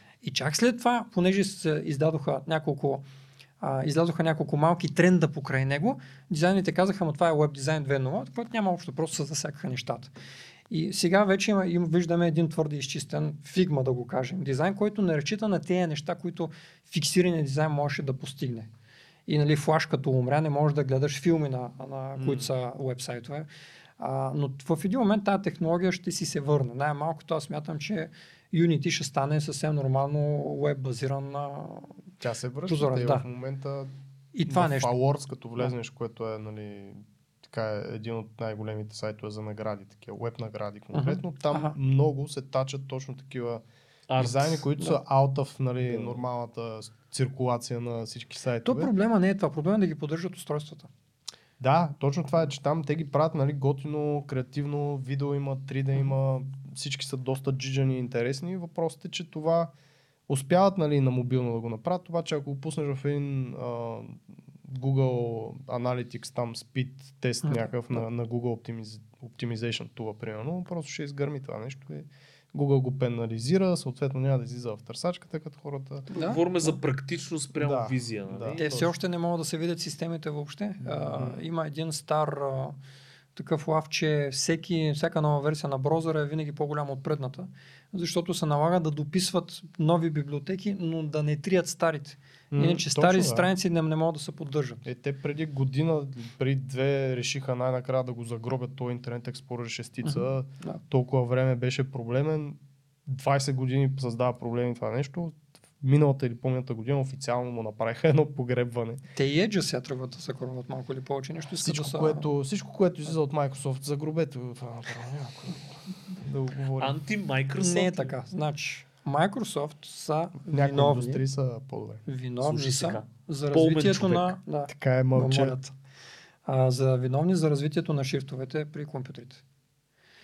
И чак след това, понеже се издадоха няколко, а, излязоха няколко малки тренда покрай него, дизайните казаха, но това е веб дизайн 2.0, което няма общо, просто се засякаха нещата. И сега вече има, им, виждаме един твърде изчистен фигма, да го кажем. Дизайн, който не разчита на тези неща, които фиксирания дизайн можеше да постигне. И нали, флаш като умря, не можеш да гледаш филми, на, на които са вебсайтове. А, но в един момент тази технология ще си се върне. Най-малкото аз смятам, че Unity ще стане съвсем нормално веб базиран на... Тя се връща. Прозорен, те да. в момента И това в нещо. Awards, като влезнеш, което е нали, така е един от най-големите сайтове за награди, такива веб награди конкретно, там Аха. много се тачат точно такива Арт. дизайни, които Да. са out of нали, Да. нормалната циркулация на всички То сайтове. проблема не е това. Проблема е да ги поддържат устройствата. Да, точно това е, че там те ги правят нали, готино, креативно, видео има, 3D има, всички са доста джиджани и интересни. Въпросът е, че това успяват нали, на мобилно да го направят, обаче ако го пуснеш в един а, Google Analytics, там speed тест някакъв на, на Google Optimiz- Optimization Tool, примерно, просто ще изгърми това нещо и Google го пенализира, съответно няма да излиза в търсачката, като хората. Да. Говорим за практичност прямо Да, визия. да. Нали? Те все още не могат да се видят системите въобще. А, Мгм. има един стар а, такъв лав, че всеки, всяка нова версия на браузъра е винаги по-голяма от предната, защото се налага да дописват нови библиотеки, но да не трият старите. М, Иначе стари да. страници не, не могат да се поддържат. Е, те преди година, преди две, решиха най-накрая да го загробят този интернет Explorer 6. Да. Толкова време беше проблемен. 20 години създава проблеми това нещо. Миналата или помната година официално му направиха едно погребване. Те и Edge сега тръгват да се малко или повече. Нещо Всичко, да са... което, всичко, което излиза от Microsoft, загробете кой да го говорим. Анти-Microsoft. Не е така. Значи, Microsoft са Някои виновни, индустрии са по-добре. виновни Слушай са сега. за развитието на... Да, Така е мълча. А, за виновни за развитието на шрифтовете при компютрите.